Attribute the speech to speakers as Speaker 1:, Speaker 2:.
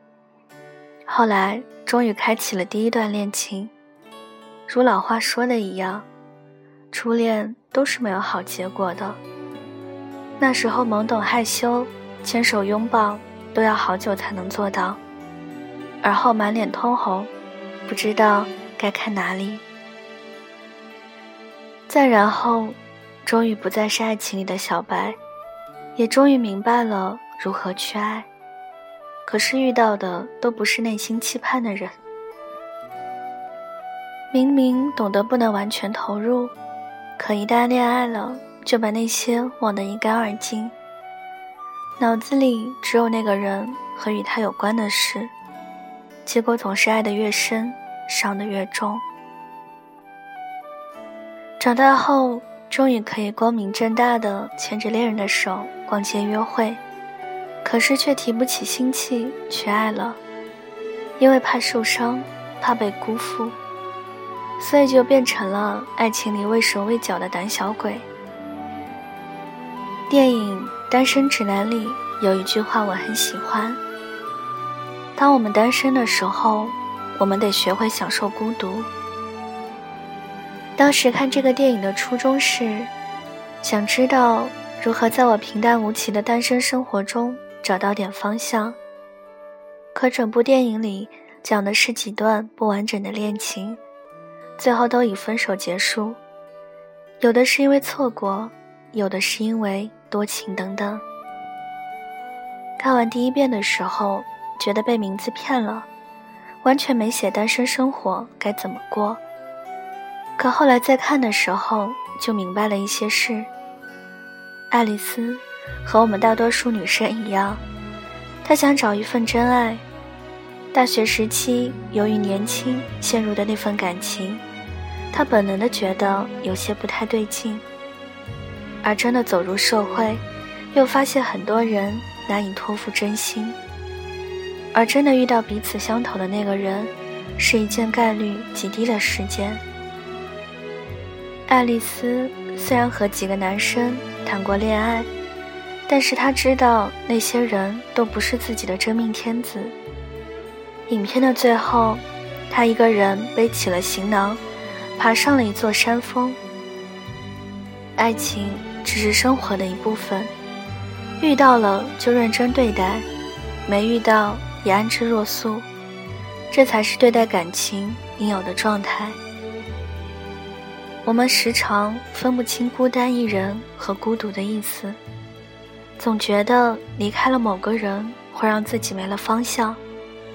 Speaker 1: 后来终于开启了第一段恋情，如老话说的一样，初恋都是没有好结果的。那时候懵懂害羞，牵手拥抱都要好久才能做到，而后满脸通红，不知道该看哪里。再然后，终于不再是爱情里的小白，也终于明白了如何去爱。可是遇到的都不是内心期盼的人。明明懂得不能完全投入，可一旦恋爱了，就把那些忘得一干二净。脑子里只有那个人和与他有关的事，结果总是爱得越深，伤得越重。长大后，终于可以光明正大的牵着恋人的手逛街约会，可是却提不起心气去爱了，因为怕受伤，怕被辜负，所以就变成了爱情里畏手畏脚的胆小鬼。电影《单身指南》里有一句话我很喜欢：当我们单身的时候，我们得学会享受孤独。当时看这个电影的初衷是，想知道如何在我平淡无奇的单身生活中找到点方向。可整部电影里讲的是几段不完整的恋情，最后都以分手结束。有的是因为错过，有的是因为多情等等。看完第一遍的时候，觉得被名字骗了，完全没写单身生活该怎么过。可后来再看的时候，就明白了一些事。爱丽丝和我们大多数女生一样，她想找一份真爱。大学时期，由于年轻陷入的那份感情，她本能的觉得有些不太对劲。而真的走入社会，又发现很多人难以托付真心。而真的遇到彼此相投的那个人，是一件概率极低的事件。爱丽丝虽然和几个男生谈过恋爱，但是她知道那些人都不是自己的真命天子。影片的最后，她一个人背起了行囊，爬上了一座山峰。爱情只是生活的一部分，遇到了就认真对待，没遇到也安之若素，这才是对待感情应有的状态。我们时常分不清孤单一人和孤独的意思，总觉得离开了某个人会让自己没了方向。